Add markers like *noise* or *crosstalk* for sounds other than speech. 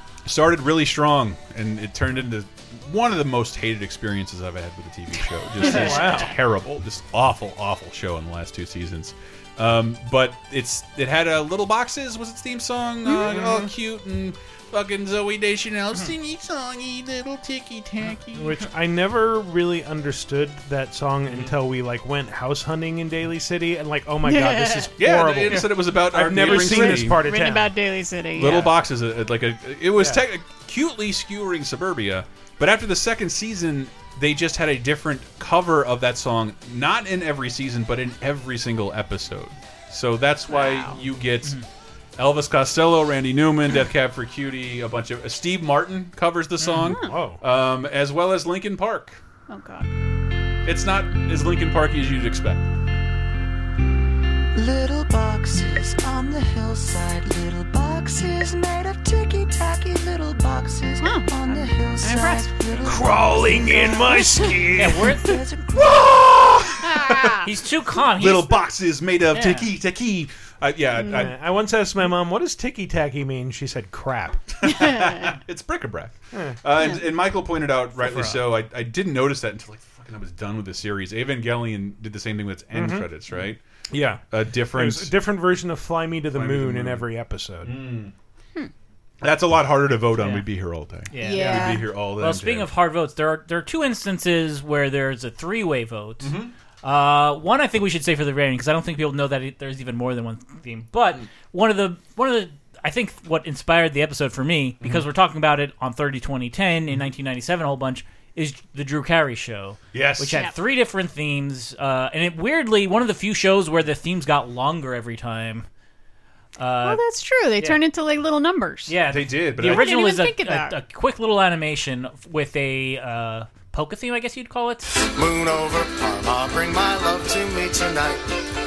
started really strong and it turned into one of the most hated experiences I've had with a TV show. *laughs* Just this Wow. terrible, just awful, awful show in the last two seasons. Um, but it's it had a little boxes was its theme song, uh, all cute and fucking Zooey Deschanel singy songy little ticky tacky. Which I never really understood that song until we like went house hunting in Daly City and like, oh my god, this is Yeah, horrible. they said it was about our I've never neighboring seen city. this part of Written town. about Daly City. little yeah. boxes uh, like a it was Yeah. tech cutely skewering suburbia but after the second season they just had a different cover of that song not in every season but in every single episode so that's why you get Elvis Costello, Randy Newman, Death Cab for Cutie, a bunch of uh, Steve Martin covers the song, Oh. um, as well as Linkin Park. Oh god. It's not as Linkin Parky as you'd expect. Little boxes on the hillside, little boxes made of ticky tacky, little boxes on the hillside. impressed. little Crawling in my skin. Yeah, we're, There's *laughs* he's too calm. He's, Little boxes made of Yeah. tiki tiki. Uh, yeah, I, I, I once asked my mom, "What does ticky tacky mean?" She said, "Crap." *laughs* it's bric-a-brac. *laughs* Uh, and, and Michael pointed out, rightly so, I, I didn't notice that until like fucking I was done with the series. Evangelion did the same thing with its end Mhm. credits, right? Yeah, a different There's a different version of "Fly Me to the Fly Me to the Moon" in Moon. every episode. Mm. That's a lot harder to vote on. Yeah. We'd be here all day. Yeah. Yeah. We'd be here all day. Well, speaking of hard votes, there are there are two instances where there's a three way vote. Uh, one I think we should say for the rating because I don't think people know that it, there's even more than one theme. But one of the one of the I think what inspired the episode for me because Mm-hmm. we're talking about it on 30 2010 in 1997 a whole bunch is the Drew Carey show. Yes. which had Yep. three different themes, uh, and it weirdly one of the few shows where the themes got longer every time. Uh, well, that's true. They yeah. turn into like little numbers. yeah, They did, but the I- original I is didn't a, even think of a, that. a quick little animation with a uh, polka theme, I guess you'd call it. Moon over Parma, bring my love to me tonight.